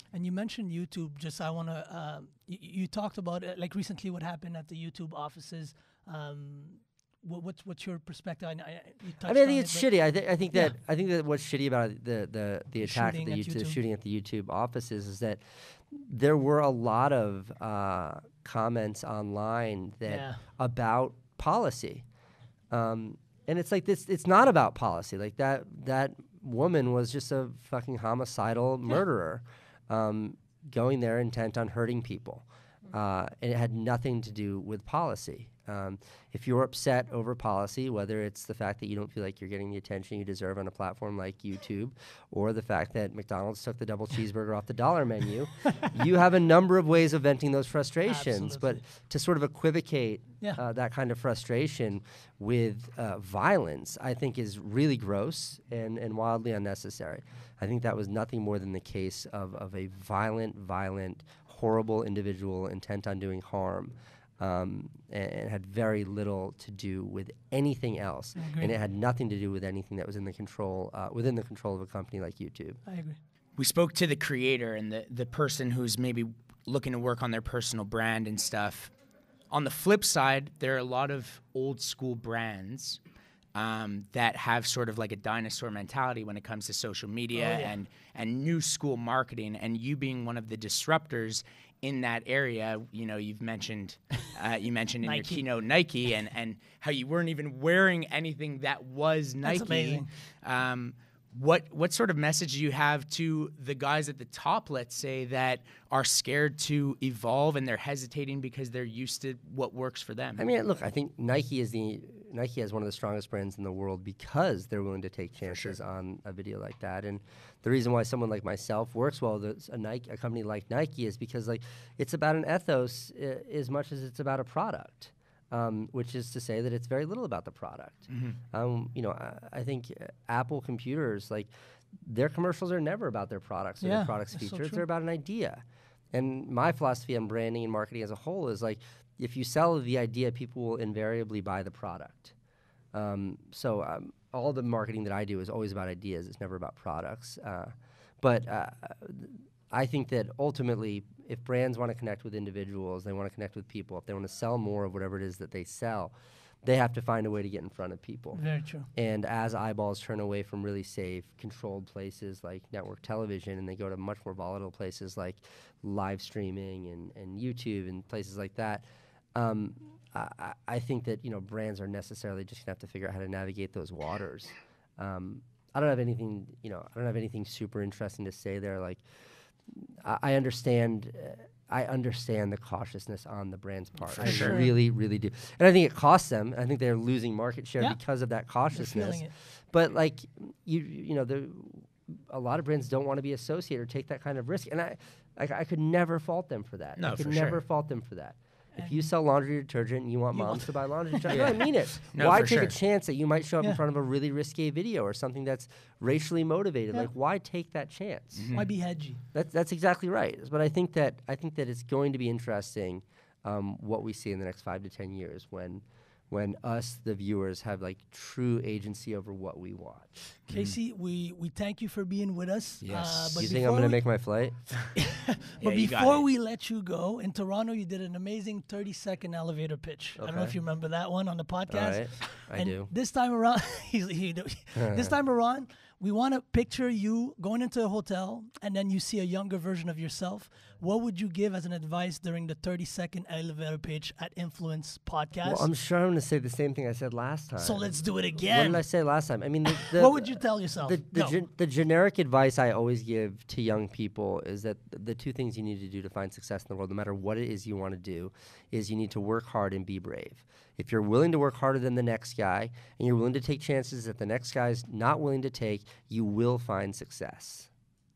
And you mentioned YouTube. Just I want to. Um, you, you talked about uh, like recently what happened at the YouTube offices. Um, what, what's what's your perspective? I, I, I mean, I think it's but- shitty. I, th- I think Yeah. that I think that what's shitty about the the the attack shooting at the, at YouTube, shooting at the YouTube offices is that there were a lot of uh, comments online that Yeah. about policy, um, and it's like this. It's not about policy. Like that that woman was just a fucking homicidal murderer, um, going there intent on hurting people, uh, and it had nothing to do with policy. Um, if you're upset over policy, whether it's the fact that you don't feel like you're getting the attention you deserve on a platform like YouTube, or the fact that McDonald's took the double cheeseburger off the dollar menu, you have a number of ways of venting those frustrations. Absolutely. But to sort of equivocate Yeah. uh, that kind of frustration with uh, violence, I think is really gross and, and wildly unnecessary. I think that was nothing more than the case of, of a violent, violent, horrible individual intent on doing harm. Um, and, and had very little to do with anything else, agree. and it had nothing to do with anything that was in the control uh, within the control of a company like YouTube. I agree. we spoke to the creator and the, the person who's maybe looking to work on their personal brand and stuff. On the flip side, there are a lot of old school brands um, that have sort of like a dinosaur mentality when it comes to social media Oh, yeah. and and new school marketing. And you being one of the disruptors in that area, you know, you've mentioned uh, you mentioned in your keynote Nike and and how you weren't even wearing anything that was Nike. That's amazing. Um, what what sort of message do you have to the guys at the top, let's say, that are scared to evolve and they're hesitating because they're used to what works for them? I mean, look, I think Nike is the Nike has one of the strongest brands in the world because they're willing to take chances on a video like that. And the reason why someone like myself works well with a Nike, a company like Nike, is because like it's about an ethos uh, as much as it's about a product. Um, which is to say that it's very little about the product. Um, you know, I, I think uh, Apple computers, like their commercials are never about their products or Yeah, their products that's so features. They're about an idea. And my philosophy on branding and marketing as a whole is like, if you sell the idea, people will invariably buy the product. Um, so um, all the marketing that I do is always about ideas. It's never about products. Uh, but uh, I think that ultimately, if brands want to connect with individuals, they want to connect with people. If they want to sell more of whatever it is that they sell, they have to find a way to get in front of people. Very true. And as eyeballs turn away from really safe, controlled places like network television and they go to much more volatile places like live streaming and, and YouTube and places like that, um, I, I- think that you know brands are necessarily just gonna have to figure out how to navigate those waters. Um, I don't have anything, you know, I don't have anything super interesting to say there. Like, I, I understand. Uh, I understand the cautiousness on the brand's part. I sure. really, really do, and I think it costs them. I think they're losing market share Yeah. because of that cautiousness. But like you, you know, the a lot of brands don't want to be associated or take that kind of risk, and I, I, I could never fault them for that. No, I could for never sure. fault them for that. If you sell laundry detergent and you want You moms want- to buy laundry detergent, no, I mean it. No, why take sure. a chance that you might show up Yeah. in front of a really risque video or something that's racially motivated? Yeah. Like, why take that chance? Why be hedgy? That's that's exactly right. But I think that I think that it's going to be interesting um, what we see in the next five to ten years when when us the viewers have like true agency over what we watch. Casey, we, we thank you for being with us. Yes. Uh, but you think I'm gonna make my flight? But you got before we let you go, in Toronto, you did an amazing 30 second elevator pitch. I don't know if you remember that one on the podcast. All right, I and do. This time around, he's, he, this time around, we want to picture you going into a hotel and then you see a younger version of yourself. What would you give as an advice during the 30 second elevator pitch at Influence podcast? Well, I'm sure I'm gonna say the same thing I said last time. so let's do it again. What did I say last time? I mean, the, the, what would you tell yourself? the, the, gen- the generic advice I always give to young people is that the two things you need to do to find success in the world, no matter what it is you want to do, is you need to work hard and be brave. If you're willing to work harder than the next guy and you're willing to take chances that the next guy's not willing to take, you will find success.